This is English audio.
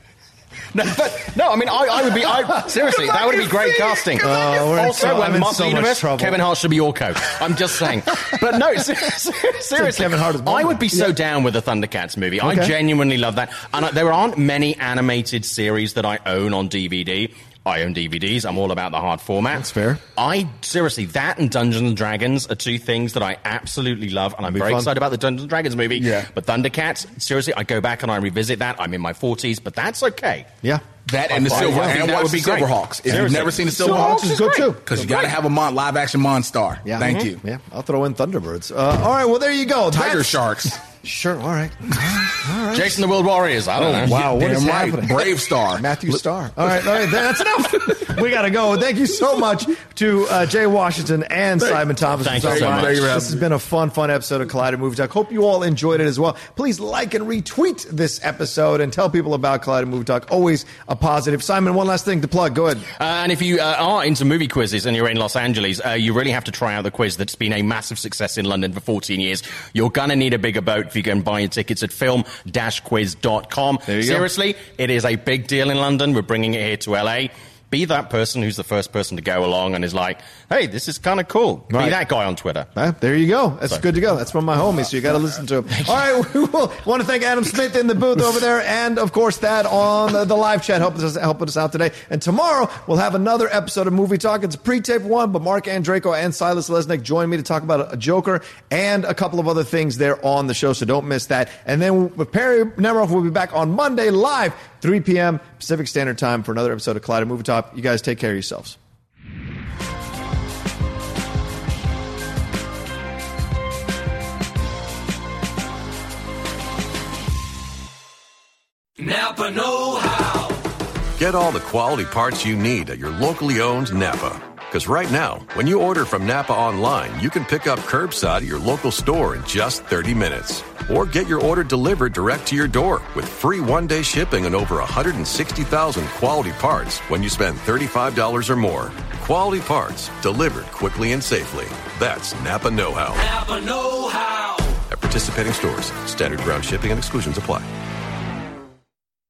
No, but no, I mean, I, I would be. I, seriously, that would be great casting. Oh, we're in also, so- when I'm in so much Universe, trouble. Kevin Hart should be Orko. I'm just saying. But no, ser- ser- seriously, Kevin Hart is I would be so down with a Thundercats movie. I Okay. genuinely love that, and I, there aren't many animated series that I own on DVD. I own DVDs. I'm all about the hard format. That's fair. I seriously that and Dungeons and Dragons are two things that I absolutely love, and I'm Be very fun. excited about the Dungeons and Dragons movie. Yeah. But Thundercats, seriously, I go back and I revisit that. I'm in my 40s, but that's okay. Yeah. That and the I Silver think and that watch would be the great. Silverhawks. If you've Seriously. never seen the Silverhawks Silverhawks, is is good too. because you got to have a mon- live action Monstar. Yeah. Thank Mhm. you. Yeah, I'll throw in Thunderbirds. Uh, all right, well, there you go. Tiger That's- Sharks. Sure, all right. Jayce and the Wheeled Warriors. I don't know. Wow, what Damn is right. happening? Brave Star. Matthew Star. All right, all right, that's enough. we got to go. Thank you so much to uh, Jay Washington and Simon Thomas. Thank you so stopping much. Thank you, This has been a fun, fun episode of Collider Movie Talk. Hope you all enjoyed it as well. Please like and retweet this episode and tell people about Collider Movie Talk. Always a positive. Simon, one last thing to plug. Go ahead. Uh, and if you uh, are into movie quizzes and you're in Los Angeles, uh, you really have to try out the quiz that's been a massive success in London for 14 years. You're going to need a bigger boat if you go and buy your tickets at film-quiz.com. You go. Seriously, it is a big deal in London. We're bringing it here to LA. Be that person who's the first person to go along and is like, hey, this is kind of cool. Right. Be that guy on Twitter. Uh, there you go. That's So- good to go. That's from my homies, so you got to listen to him. All right, we will want to thank Adam Smith in the booth over there, and of course that on the, the live chat helping us helping us out today. And tomorrow we'll have another episode of Movie Talk. It's a pre tape one, but Mark Andreyko and Silas Lesnick join me to talk about a, Joker and a couple of other things there on the show, so don't miss that. And then with Perry Nemiroff will be back on Monday live, 3 p.m. Pacific Standard Time for another episode of Collider Movie Talk. You guys take care of yourselves. Napa Know How. Get all the quality parts you need at your locally owned Napa. Because right now, when you order from Napa online, you can pick up curbside at your local store in just 30 minutes. Or get your order delivered direct to your door with free one day shipping on over 160,000 quality parts when you spend $35 or more. Quality parts delivered quickly and safely. That's Napa Know How. Napa Know How. At participating stores, standard ground shipping and exclusions apply.